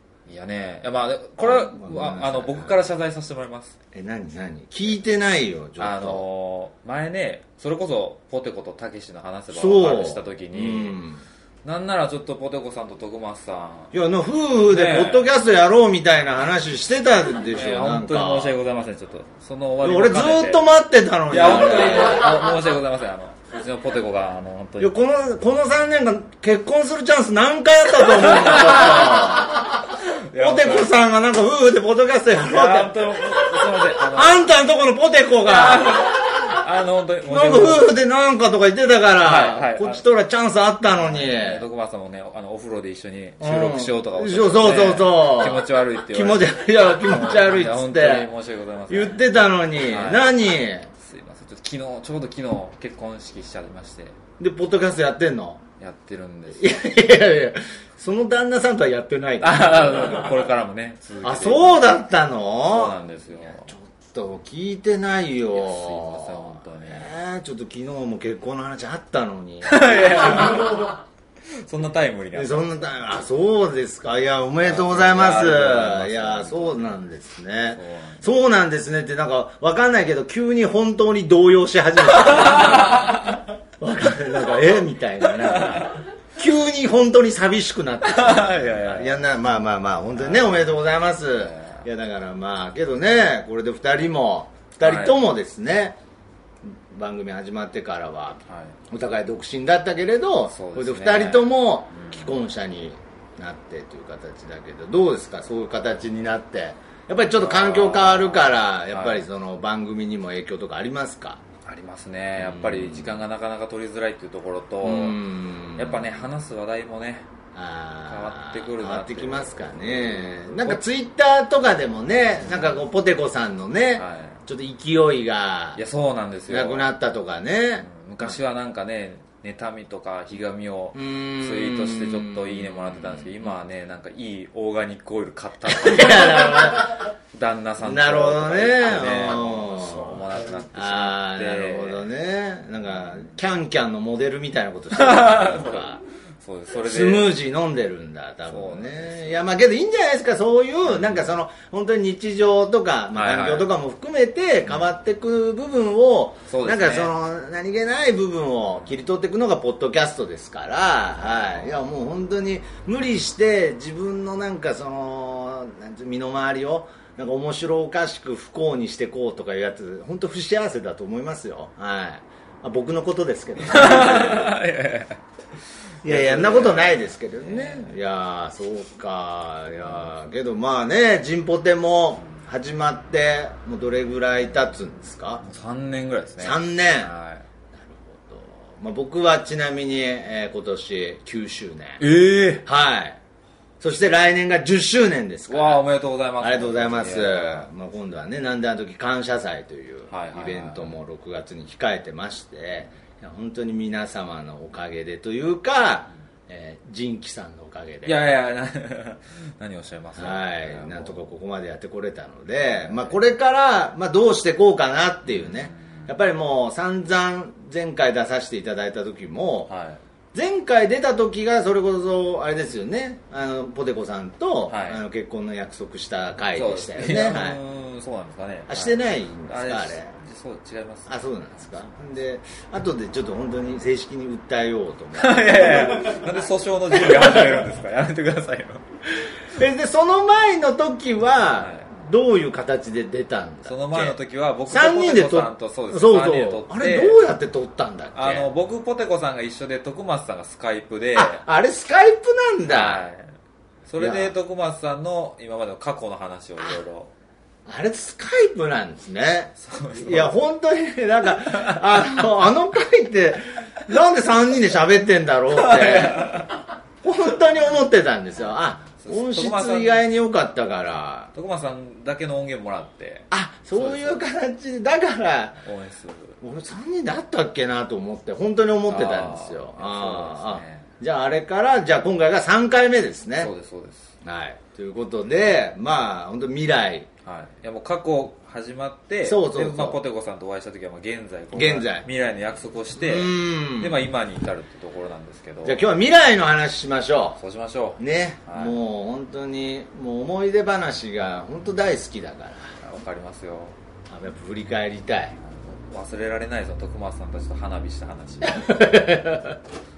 いやねいやまあこれはごめんなさいあの僕から謝罪させてもらいますえ何何聞いてないよちょっとあの前ねそれこそポテコとたけしの話せばそうわかるした時に、うんなんならちょっとポテコさんと徳松さんいや、な夫婦でねえポッドキャストやろうみたいな話してたでしょ、えーなん本当かに申し訳ございませんちょっとその終わり俺をず兼ねーてっと待ってたのに。いや本当にあ申し訳ございませんあのうちのポテコがあの本当いやにこの、この3年間結婚するチャンス何回あったと思うんだいやよポテコさんがなんか夫婦でポッドキャストやいやろう本って。当にすいませんあのあんたんとこのポテコが、あの本当に申しな訳ごんかざいません夫婦でなんかとか言ってたから、はいはいこっちとらチャンスあったのに。えー徳松さんもねあのお風呂で一緒に収録しようとかおっしゃそうってそうそうそう。気持ち悪いって気言わ持れちて悪い。いや、気持ち悪いっやつっ本て当に申し訳ございません言ってたのに、はい何すいませんちょっと昨日ちょうど昨日結婚式しちゃいましてで、ポッドキャストやってんのやってるんですいやいやいや、その旦那さんとはやってないか ら。あこれからもね続けてあ、そううだったそうなのんですよちょっと聞いてないよ。いやすいません本当にねえちょっと昨日も結婚の話あった のに。そんなタイムリーでなそんなタイムあ、そうですか。いや、おめでとうございます。いやいや、そうなんですね。そうそうなんですねって、なんか、わかんないけど、急に本当に動揺し始め た。わかんない。なんか、えみたいな。なんか急に本当に寂しくなってきた。 いやいやなまあまあまあ本当にねおめでとうございますえいやだからまあけどねこれで2人も2人ともですね、番組始まってからははいお互い独身だったけれどそうこでれすでね2人とも既婚者になってという形だけどどうですかそういう形になってやっぱりちょっと環境変わるからやっぱりその番組にも影響とかありますかありますねやっぱり時間がなかなか取りづらいっていうところとうんやっぱね話す話題もねあー変わってくるなっていう変わってきますかねなんかツイッターとかでもねなんかこうポテコさんのね、はちょっと勢いがいやそうなんですよなくなったとかね昔はなんかね妬みとかひがみをうツイーんートしてちょっといいねもらってたんですけど今はねなんかいいオーガニックオイル買 ったとか旦那さんとなるほどねうんしょうもなくなってしまあっあてなるほどねなんかキャンキャンのモデルみたいなことしてるとかそうですそれでスムージー飲んでるんだ多そうなん分ですねいやまあけどいいんじゃないですかそういうなんかその本当に日常とか、まはいあ、はい環境とかも含めて変わってく部分を、そうでなすねんかその何気ない部分を切り取っていくのがポッドキャストですから、はい、いやもう本当に無理して自分のなんかそののなんて身の回りをなんか面白おかしく不幸にしてこうとかいうやつ本当不幸せだと思いますよはい、まあ、僕のことですけど、ね、いやいや、んなことないですけどね。いやー、そうか。いやーけどまあね、ジンポテも始まって、もうどれぐらい経つんですか 3年ぐらいですね ?3 年。はまあ、僕はちなみに、えー今年9周年。い、ええはい。そして来年が10周年ですかわあら。おめでとうございますありがとうございます。えまあ、今度はね、なんであの時感謝祭というはいはいはいイベントも6月に控えてまして、いや本当に皆様のおかげでというか、えー、ジンキさんのおかげで。えいやいやな 何をおっしゃいますはい、ななんんととかここまでやってこれたので、まあ、これから、まあ、どうしてこうかなっていうね、やっぱりもう散々前回出させていただいた時も、はい前回出た時がそれこそあれですよねあのポテコさんと、はいあの結婚の約束した回そうででしすたよねねうはいーんそうなんですかねあしていないんですか、あれそう違いますあそうなんですかで後でちょっと本当に正式に訴えようと思って いやいやなんで訴訟の準備始めるんです かやめてくださいよ えでその前の時は、はいどういう形で出たんだっけその前の時は僕と3ポ人テでコ撮さっんとそうですそう3人で撮ってあれどうやって撮ったんだっけあの僕ポテコさんが一緒で徳松さんがスカイプでああれスカイプなんだ、はいそれいでや徳松さんの今までの過去の話をいろいろあれスカイプなんですねうそういや本当にねなんか あのあの回ってなんで3人で喋ってんだろう って本当に思ってたんですよあそう音質徳間さん意外に良かったから徳松さんだけの音源もらってあそういう形でだから応援する俺3人で会ったっけなと思って本当に思ってたんですよあーそあーうですねあじゃああれからじゃあ今回が3回目ですねそうですそうですはいということでまあ本当未来はい、いやもう過去始まってそうそうそうでまあ、ポテコさんとお会いした時はまあ現在こう現在未来の約束をしてうんで、まあ、今に至るってところなんですけどじゃあ今日は未来の話しましょそうしましょううね、はいもう本当にもう思い出話が本当大好きだからわかりますよあやっぱ振り返りたい忘れられないですよ徳松さんたちと花火した 話